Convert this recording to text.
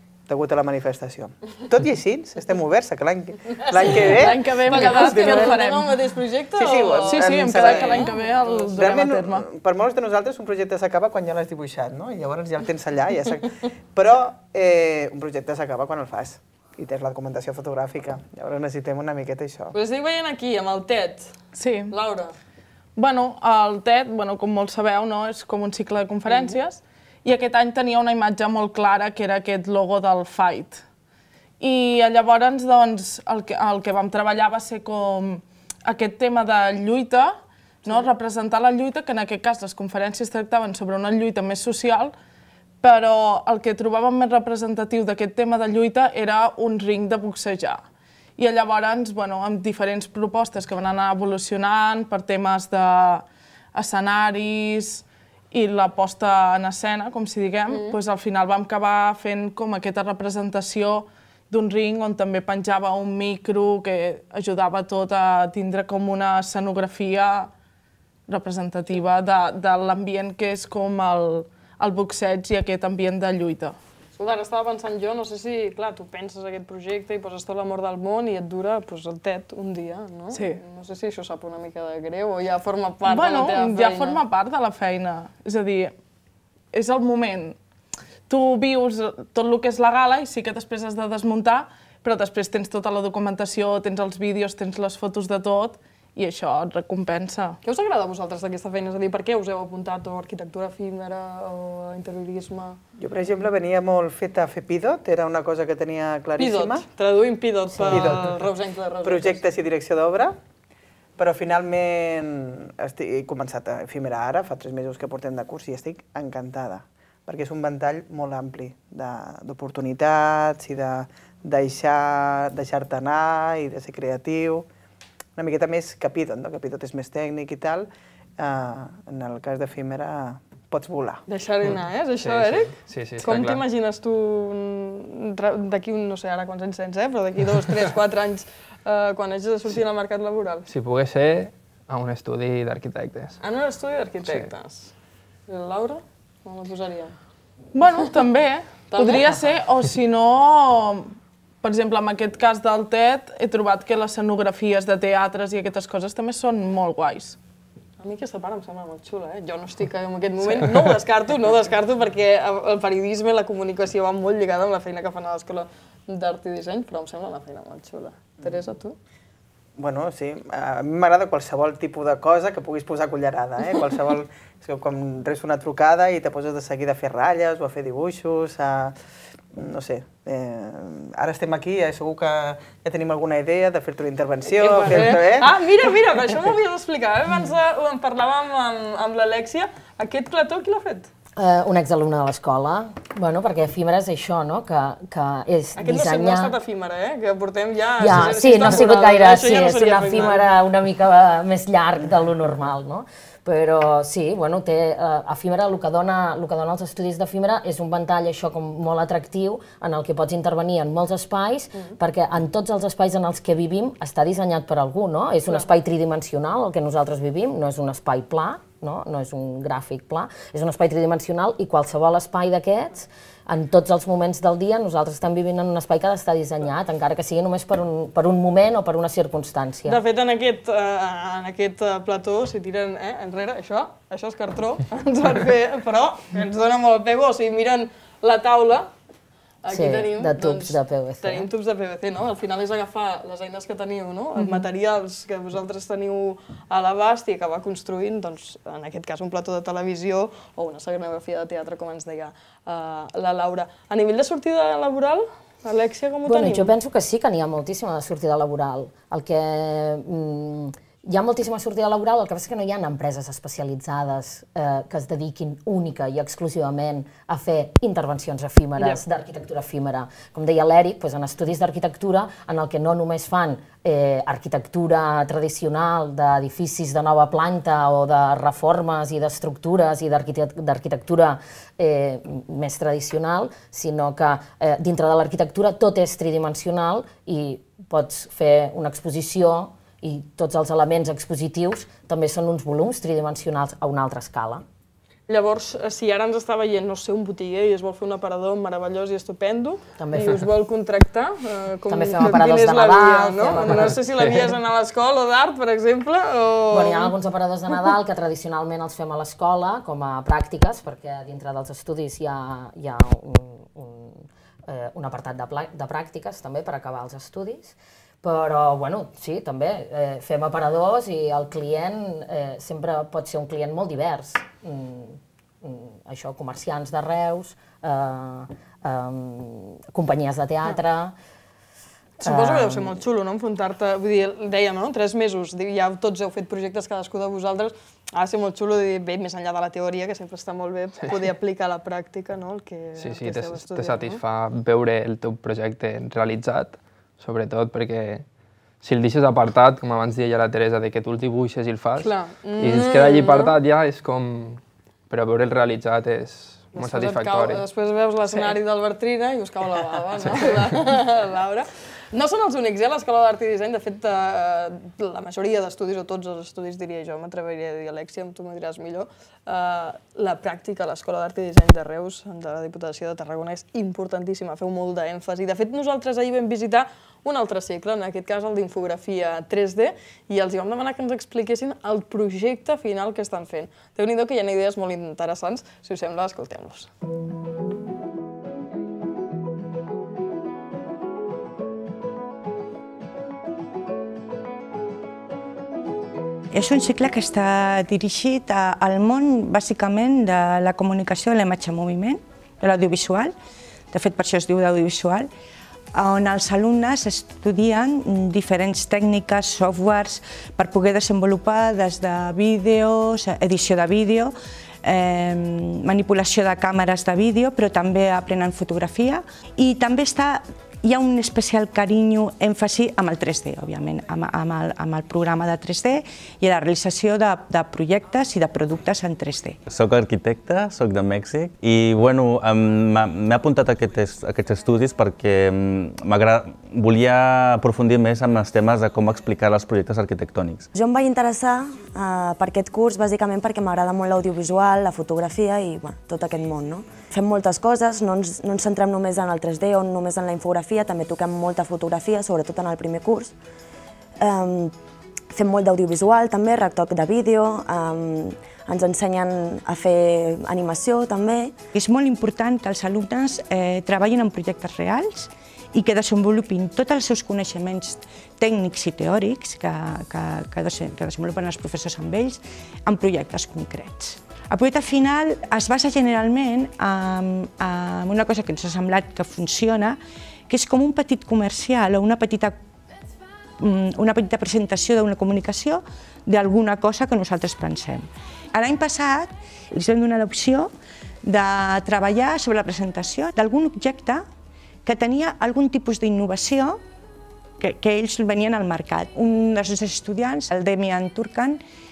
Degut a la manifestació. Tot i així, estem oberts a que l'any l'any que ve... L'any que ve hem quedat que continuem farem. el mateix projecte? Sí, sí, o... ho- Sí, sí, hem quedat que l'any que ve el durem a terme. per molts de nosaltres un projecte s'acaba quan ja l'has dibuixat, no? I llavors ja el tens allà, ja però eh, un projecte s'acaba quan el fas i tens la documentació fotogràfica. Llavors necessitem una miqueta això. Us estic veient aquí, amb el TED. Sí. Laura. Bueno, el TED, bueno, com molts sabeu, no, és com un cicle de conferències, i aquest any tenia una imatge molt clara, que era aquest logo del Fight. I llavors, doncs, el que, el que vam treballar va ser com aquest tema de lluita, no? representar la lluita, que en aquest cas les conferències tractaven sobre una lluita més social, però el que trobàvem més representatiu d'aquest tema de lluita era un ring de boxejar. I llavors, bueno, amb diferents propostes que van anar evolucionant per temes d'escenaris i la posta en escena, com si diguem, mm. doncs al final vam acabar fent com aquesta representació d'un ring on també penjava un micro que ajudava tot a tindre com una escenografia representativa de, de l'ambient que és com el, el boxeig i aquest ambient de lluita. Escolta, ara estava pensant jo, no sé si, clar, tu penses aquest projecte i poses tot l'amor del món i et dura pues, el TED un dia, no? Sí. No sé si això sap una mica de greu o ja forma part bueno, de la teva feina. ja forma part de la feina. És a dir, és el moment. Tu vius tot el que és la gala i sí que després has de desmuntar, però després tens tota la documentació, tens els vídeos, tens les fotos de tot, i això et recompensa. Què us agrada a vosaltres d'aquesta feina? És a dir, per què us heu apuntat o a arquitectura efímera o a interiorisme? Jo, per exemple, venia molt feta a fer Pidot, era una cosa que tenia claríssima. Pidot, traduïm Pidot per Pidot. reusencs de reusencs. projectes i direcció d'obra, però finalment estic, he començat a efímera ara, fa tres mesos que portem de curs i estic encantada, perquè és un ventall molt ampli de- d'oportunitats i de deixar- deixar-te anar i de ser creatiu. Una miqueta més capidot, no? Capidot és més tècnic i tal. Uh, en el cas d'efímera pots volar. Deixar-hi anar, eh? És això, Sí, sí. Eric? Sí, sí, està Com t'imagines tu d'aquí, un- no sé ara quants anys tens, eh? però d'aquí dos, tres, quatre anys, eh, quan hagis de sortir al mercat laboral? Si pogués ser a un estudi d'arquitectes. En un estudi d'arquitectes. La Laura? Com la posaria? Bueno, també. També? Podria ser, o si no, per exemple, en aquest cas del TED, he trobat que les scenografies de teatres i aquestes coses també són molt guais. A mi aquesta part em sembla molt xula, eh? Jo no estic en aquest moment, no ho descarto, no ho descarto, perquè el periodisme i la comunicació van molt lligada amb la feina que fan a l'escola d'art i disseny, però em sembla una feina molt xula. Teresa, tu? Bueno, sí, a mi m'agrada qualsevol tipus de cosa que puguis posar cullerada, eh? Qualsevol... quan reps una trucada i te poses de seguida a fer ratlles o a fer dibuixos, a... no sé, eh, ara estem aquí, eh, segur que ja tenim alguna idea de fer-te una intervenció, fer-te... Eh? Ah, mira, mira, per això m'ho havies d'explicar. Eh? Abans eh, en parlàvem amb, amb l'Alexia. Aquest plató qui l'ha fet? Uh, un exalumne de l'escola, bueno, perquè efímera és això, no? que, que és Aquest no, sé, no ha dissenyar... estat efímera, eh? Que portem ja... Ja, sí, no ha sigut gaire, sí, ja no és una efímer. efímera una mica més llarg de lo normal, no? Però sí, bueno, té, uh, efímera, el que, dona, el que dona els estudis d'efímera és un ventall això com molt atractiu en el que pots intervenir en molts espais, mm -hmm. perquè en tots els espais en els que vivim està dissenyat per algú, no? És un espai tridimensional el que nosaltres vivim, no és un espai pla, no? no és un gràfic pla, és un espai tridimensional i qualsevol espai d'aquests en tots els moments del dia nosaltres estem vivint en un espai que ha d'estar dissenyat, encara que sigui només per un, per un moment o per una circumstància. De fet, en aquest, uh, en aquest uh, plató, si tiren eh, enrere, això, això és cartró, ens van fer, però ens dona molt pego, o sigui, miren la taula, Aquí sí, tenim, de tubs doncs, de PVC. Tenim tubs de PVC, no? Al final és agafar les eines que teniu, no? Els materials que vosaltres teniu a l'abast i acabar construint, doncs, en aquest cas, un plató de televisió o una escenografia de teatre, com ens deia uh, la Laura. A nivell de sortida laboral, Alexia, com ho bueno, tenim? Jo penso que sí que n'hi ha moltíssima de sortida laboral. El que... Mm, hi ha moltíssima sortida laboral, el que passa és que no hi ha empreses especialitzades eh, que es dediquin única i exclusivament a fer intervencions efímeres, Ja. d'arquitectura efímera. Com deia l'Eric, doncs en estudis d'arquitectura en el que no només fan eh, arquitectura tradicional d'edificis de nova planta o de reformes i d'estructures i d'arquitect- d'arquitectura eh, més tradicional, sinó que eh, dintre de l'arquitectura tot és tridimensional i pots fer una exposició i tots els elements expositius també són uns volums tridimensionals a una altra escala. Llavors, eh, si ara ens està veient, no sé, un botiguer i es vol fer un aparador meravellós i estupendo, També i us vol contractar, eh, com, També fem aparadors de la Nadal, via, no? No sé si la via és anar a l'escola d'art, per exemple, o... Bueno, hi ha alguns aparadors de Nadal que tradicionalment els fem a l'escola com a pràctiques, perquè dintre dels estudis hi ha, hi ha un, un, eh, un apartat de, de pràctiques també per acabar els estudis. Però, bueno, sí, també eh, fem aparadors i el client eh, sempre pot ser un client molt divers. Mm, mm, això, comerciants de Reus, eh, eh, companyies de teatre... Suposo que deu Ah. ser molt xulo, no?, enfrontar-te... Vull dir, dèiem, no?, tres mesos, ja tots heu fet projectes cadascú de vosaltres, ha de ser molt xulo dir, bé, més enllà de la teoria, que sempre està molt bé, poder aplicar a la pràctica, no?, el que, Sí, el sí, que te, esteu te estudiant, satisfà veure el teu projecte realitzat, sobretot perquè si el deixes apartat, com abans deia la Teresa, de que tu el dibuixes i el fas, Clar. i es queda allí apartat ja, és com... Però veure el realitzat és molt Després et satisfactori. Cau, després veus l'escenari del Bertrina i us cau la bava, no?, la, Laura. No són els únics, eh, l'Escola d'Art i Disseny. De fet, eh, la majoria d'estudis, o tots els estudis, diria jo, m'atreviria a dir, Alexia, tu m'ho diràs millor, eh, la pràctica a l'Escola d'Art i Disseny de Reus, de la Diputació de Tarragona, és importantíssima, feu molt d'èmfasi. De fet, nosaltres ahir vam visitar un altre cicle, en aquest cas el d'infografia 3D, i els hi vam demanar que ens expliquessin el projecte final que estan fent. Déu-n'hi-do que hi ha idees molt interessants, si us sembla, escoltem-los. És un cicle que està dirigit al món, bàsicament, de la comunicació de la imatge en moviment, de l'audiovisual, de fet per això es diu d'audiovisual, on els alumnes estudien diferents tècniques, softwares, per poder desenvolupar des de vídeos, edició de vídeo, eh, manipulació de càmeres de vídeo, però també aprenen fotografia. I també està hi ha un especial carinyo, èmfasi amb el 3D, òbviament, amb, amb, el, amb el programa de 3D i la realització de, de projectes i de productes en 3D. Soc arquitecte, soc de Mèxic i bueno, m'he apuntat a aquests, a aquests estudis perquè m'agrada- volia aprofundir més en els temes de com explicar els projectes arquitectònics. Jo em vaig interessar eh, per aquest curs bàsicament perquè m'agrada molt l'audiovisual, la fotografia i bueno, tot aquest món. No? Fem moltes coses, no ens, no ens centrem només en el 3D o només en la infografia, també toquem molta fotografia, sobretot en el primer curs. Um, fem molt d'audiovisual també, retoc de vídeo, um, ens ensenyen a fer animació també. És molt important que els alumnes eh, treballin en projectes reals i que desenvolupin tots els seus coneixements tècnics i teòrics que, que, que, que desenvolupen els professors amb ells en projectes concrets. El projecte final es basa generalment en, en una cosa que ens ha semblat que funciona, que és com un petit comercial o una petita mm, una petita presentació d'una comunicació d'alguna cosa que nosaltres pensem. L'any passat els vam donar l'opció de treballar sobre la presentació d'algun objecte que tenia algun tipus d'innovació que, que ells venien al mercat. Un dels nostres estudiants, el Demian Turkan,